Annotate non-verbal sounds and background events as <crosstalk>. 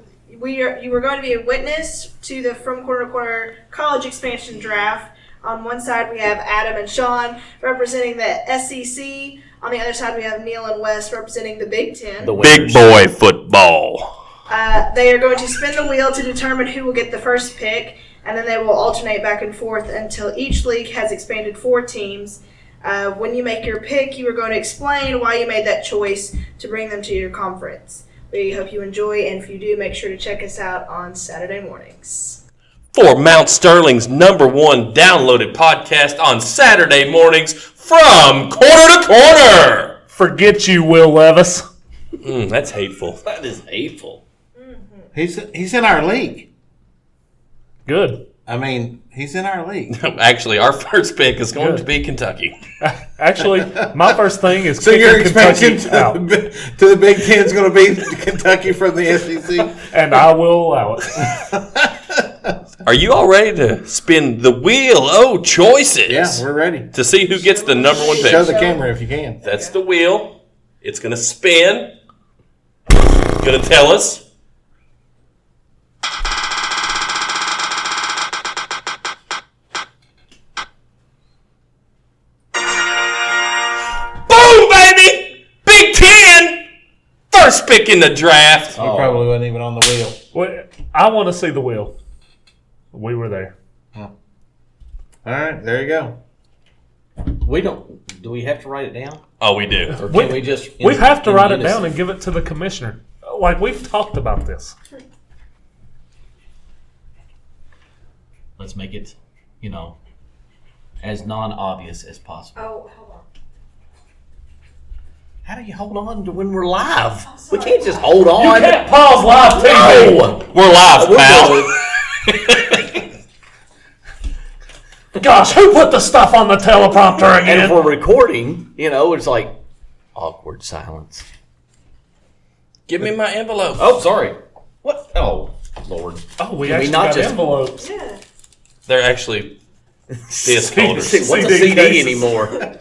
We are, you were going to be a witness to the From Corner to Corner college expansion draft. On one side, we have Adam and Sean representing the SEC. On the other side, we have Neil and Wes representing the Big Ten. The winners. Big boy football. Uh, they are going to spin the wheel to determine who will get the first pick, and then they will alternate back and forth until each league has expanded four teams. Uh, when you make your pick, you are going to explain why you made that choice to bring them to your conference. We hope you enjoy, and if you do, make sure to check us out on Saturday mornings. for Mount Sterling's number one downloaded podcast on Saturday mornings from corner to corner. Forget you, Will Levis. Mm, <laughs> that's hateful. That is hateful. He's he's in our league. Good. I mean, he's in our <laughs> league. Actually, our first pick is going to be Kentucky. <laughs> Actually, my first thing is So your kicking Kentucky expansion to <laughs> out, the, Bi- <laughs> to the Big Ten is going to be Kentucky from the E SEC. <laughs> and I will allow it. Are you all ready to spin the wheel? Oh, choices. Yeah, we're ready. To see who gets the number one Show pick. the camera if you can. That's the wheel. It's going to spin. Going to tell us. Boom, baby! Big Ten! First pick in the draft. He probably wasn't even on the wheel. Well, I want to see the wheel. We were there. All right, there you go. We don't. Do we have to write it down, Oh, we do. or We- can we just? We have to write it down and give it to the commissioner. Like we've talked about this. Let's make it, you know, as non obvious as possible. Oh, hold on. How do you hold on to when we're live? we sorry. can't just hold on. pause live TV. We're live, pal. Gosh, who put the stuff on the teleprompter And if again? we're recording, you know, it's like awkward silence. Give me my envelope. Oh, sorry. What? Oh, <laughs> Lord. Oh, Can we we actually not got just- envelopes. Yeah. They're actually disc See- holders. see- What's a CD CD <laughs> cases. anymore?